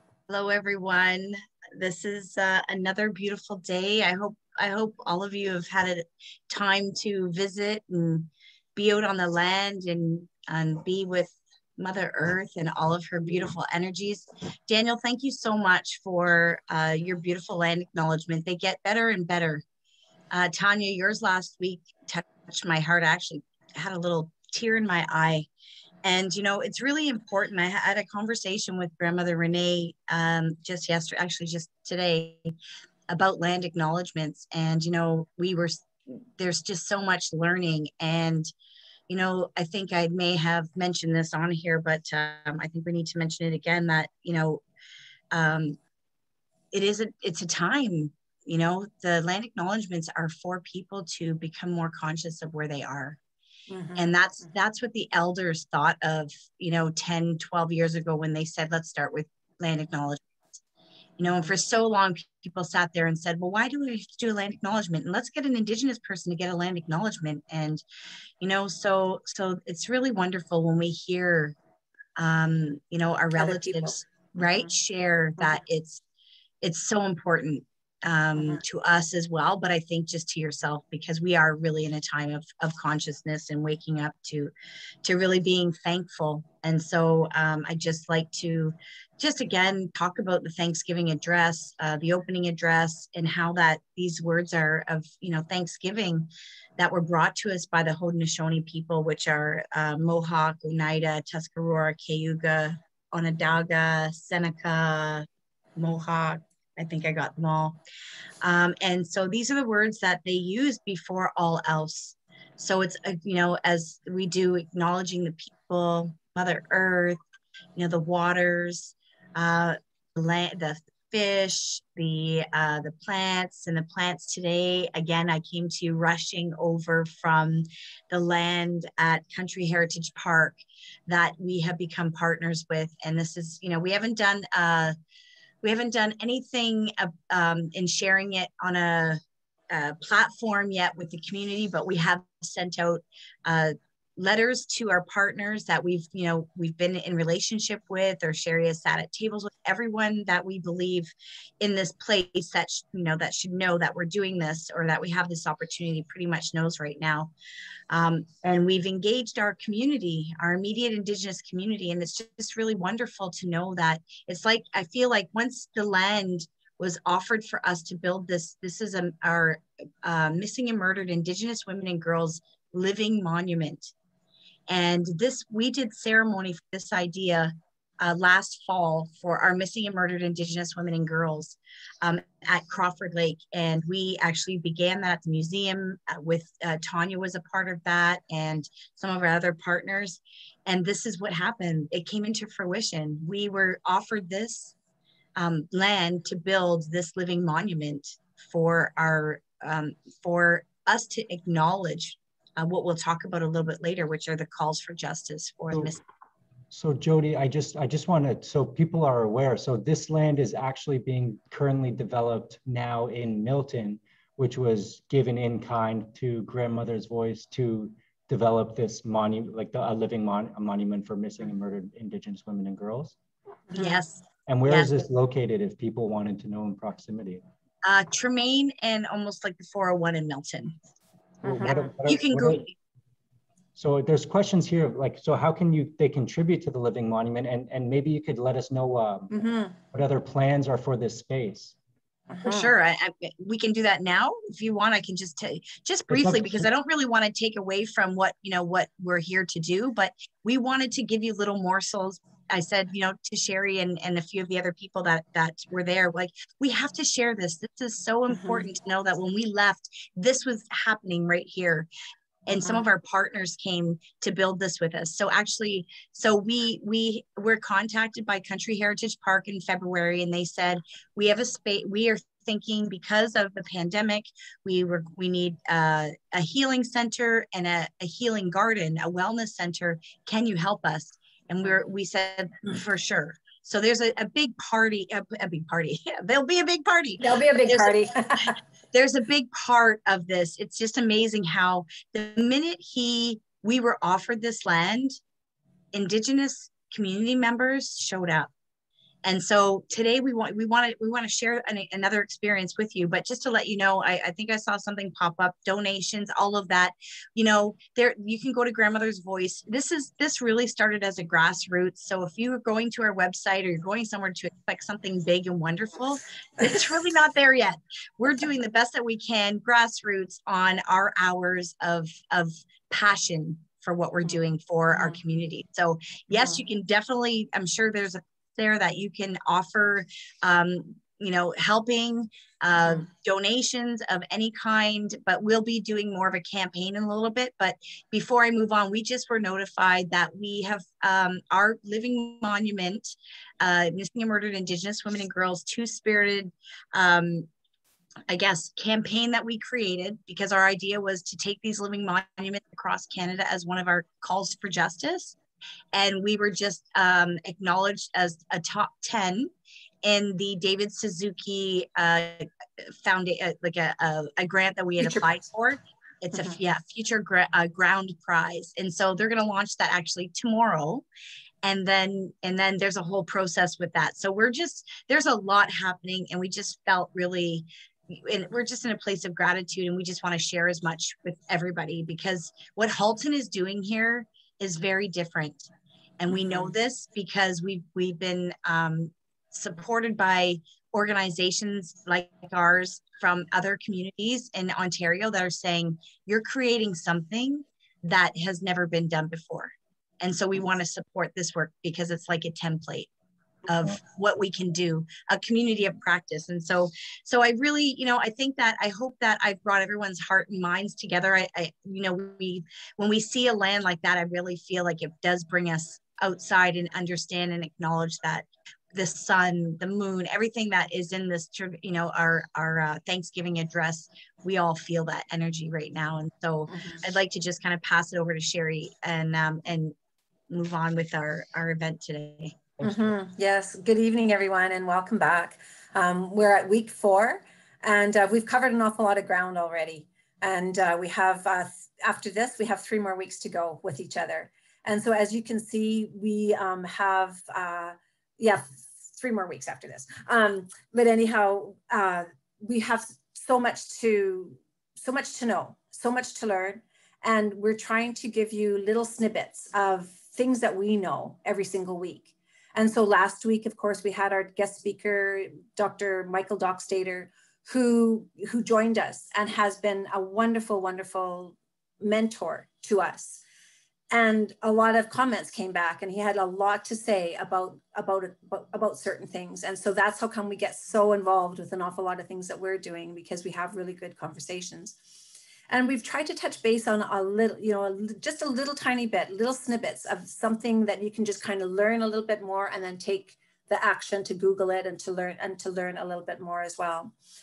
Hello, everyone. This is uh, another beautiful day. I hope I hope all of you have had a time to visit and be out on the land and and be with Mother Earth and all of her beautiful energies. Daniel, thank you so much for uh, your beautiful land acknowledgement. They get better and better. Uh, Tanya, yours last week touched my heart. I actually had a little tear in my eye and, you know, it's really important. I had a conversation with grandmother Renee um, just yesterday, actually just today, about land acknowledgements. And, you know, we were, there's just so much learning. And, you know, I think I may have mentioned this on here, but um, I think we need to mention it again that, you know, um, it is a, it's a time, you know, the land acknowledgements are for people to become more conscious of where they are Mm-hmm. And that's that's what the elders thought of, you know, 10, 12 years ago when they said, let's start with land acknowledgement. You know, and for so long, people sat there and said, well, why do we have to do a land acknowledgement? And let's get an indigenous person to get a land acknowledgement. And, you know, so so it's really wonderful when we hear um, you know, our relatives, right, mm-hmm. share that mm-hmm. it's it's so important um, mm-hmm. to us as well, but I think just to yourself because we are really in a time of, of consciousness and waking up to to really being thankful. And so um, I just like to just again talk about the Thanksgiving address, uh, the opening address, and how that these words are of you know Thanksgiving that were brought to us by the Haudenosaunee people, which are uh, Mohawk, Oneida, Tuscarora, Cayuga, Onondaga, Seneca, Mohawk, I think I got them all. Um, and so these are the words that they use before all else. So it's, uh, you know, as we do acknowledging the people, Mother Earth, you know, the waters, uh, land, the fish, the uh, the plants, and the plants today. Again, I came to you rushing over from the land at Country Heritage Park that we have become partners with, and this is, you know, we haven't done. Uh, we haven't done anything um, in sharing it on a, a, platform yet with the community, but we have sent out uh, letters to our partners that we've, you know, we've been in relationship with, or Sherry has sat at tables with everyone that we believe in this place that, you know, that should know that we're doing this or that we have this opportunity pretty much knows right now. Um, and we've engaged our community, our immediate Indigenous community. And it's just really wonderful to know that it's like, I feel like once the land was offered for us to build this, this is a, our uh, missing and murdered Indigenous women and girls living monument and this, we did ceremony for this idea uh, last fall for our missing and murdered Indigenous women and girls um, at Crawford Lake. And we actually began that at the museum uh, with uh, Tanya was a part of that and some of our other partners. And this is what happened. It came into fruition. We were offered this um, land to build this living monument for our um, for us to acknowledge uh, what we'll talk about a little bit later, which are the calls for justice for so, missing so Jody, I just I just want to so people are aware. So this land is actually being currently developed now in Milton, which was given in kind to Grandmother's Voice to develop this monument, like the, a living mon- a monument for missing and murdered Indigenous women and girls. Yes. And where is this located? If people wanted to know in proximity. Uh, Tremaine and almost like the 401 in Milton. Well, what, what, you can go. So there's questions here, like, so how can you, they contribute to the living monument and, and maybe you could let us know um, mm-hmm. what other plans are for this space. For uh-huh. sure. I, I, we can do that now. If you want, I can just tell just briefly because I don't really want to take away from what, you know, what we're here to do, but we wanted to give you little morsels. I said, you know, to Sherry and, and a few of the other people that, that were there, like, we have to share this. This is so mm-hmm. important mm-hmm. to know that when we left, this was happening right here and some uh-huh. of our partners came to build this with us so actually so we we were contacted by country heritage park in february and they said we have a space we are thinking because of the pandemic we were we need uh, a healing center and a, a healing garden a wellness center can you help us and we're we said mm, for sure so there's a, a big party, a, a big party. Yeah, there'll be a big party. There'll be a big there's party. A, there's a big part of this. It's just amazing how the minute he we were offered this land, indigenous community members showed up and so today we want we want to we want to share an, another experience with you but just to let you know I, I think i saw something pop up donations all of that. You know there you can go to grandmother's voice. This is this really started as a grassroots. So if you are going to our website or you're going somewhere to expect something big and wonderful it's really not there yet. We're doing the best that we can grassroots on our hours of of passion for what we're doing for our mm-hmm. community. So yes, you can definitely, I'm sure there's a there that you can offer um, you know helping uh, mm-hmm. donations of any kind but we'll be doing more of a campaign in a little bit but before i move on we just were notified that we have um, our living monument uh, missing and murdered indigenous women and girls two spirited um, I guess, campaign that we created because our idea was to take these living monuments across Canada as one of our calls for justice and we were just um, acknowledged as a top 10 in the David Suzuki uh, found uh, like a, a, a, grant that we had future applied for. It's mm-hmm. a yeah future gra- uh, ground prize, and so they're going to launch that actually tomorrow, and then and then there's a whole process with that. So we're just there's a lot happening, and we just felt really and we're just in a place of gratitude and we just want to share as much with everybody because what Halton is doing here is very different. And we know mm-hmm. this because we've, we've been um, supported by organizations like ours from other communities in Ontario that are saying, you're creating something that has never been done before. And so we want to support this work because it's like a template of what we can do a community of practice. And so so i really you know i think that i hope that i've brought everyone's heart and minds together. I, I you know we when we see a land like that i really feel like it does bring us outside and understand and acknowledge that the sun the moon everything that is in this you know our our uh, thanksgiving address we all feel that energy right now. And so mm-hmm. i'd like to just kind of pass it over to sherry and um and move on with our our event today Mm-hmm. Yes. Good evening, everyone, and welcome back. Um, we're at week four, and uh, we've covered an awful lot of ground already. And uh, we have, uh, after this, we have three more weeks to go with each other. And so, as you can see, we um, have, uh, yeah, three more weeks after this. Um, but anyhow, uh, we have so much to, so much to know, so much to learn, and we're trying to give you little snippets of things that we know every single week. And so last week, of course, we had our guest speaker, Dr. Michael Doxtater, who, who joined us and has been a wonderful, wonderful mentor to us. and a lot of comments came back and he had a lot to say about about about, about certain things and so that's how come we get so involved with an awful lot of things that we're doing because we have really good conversations and we've tried to touch base on a little you know just a little tiny bit little snippets of something that you can just kind of learn a little bit more and then take the action to google it and to learn and to learn a little bit more as well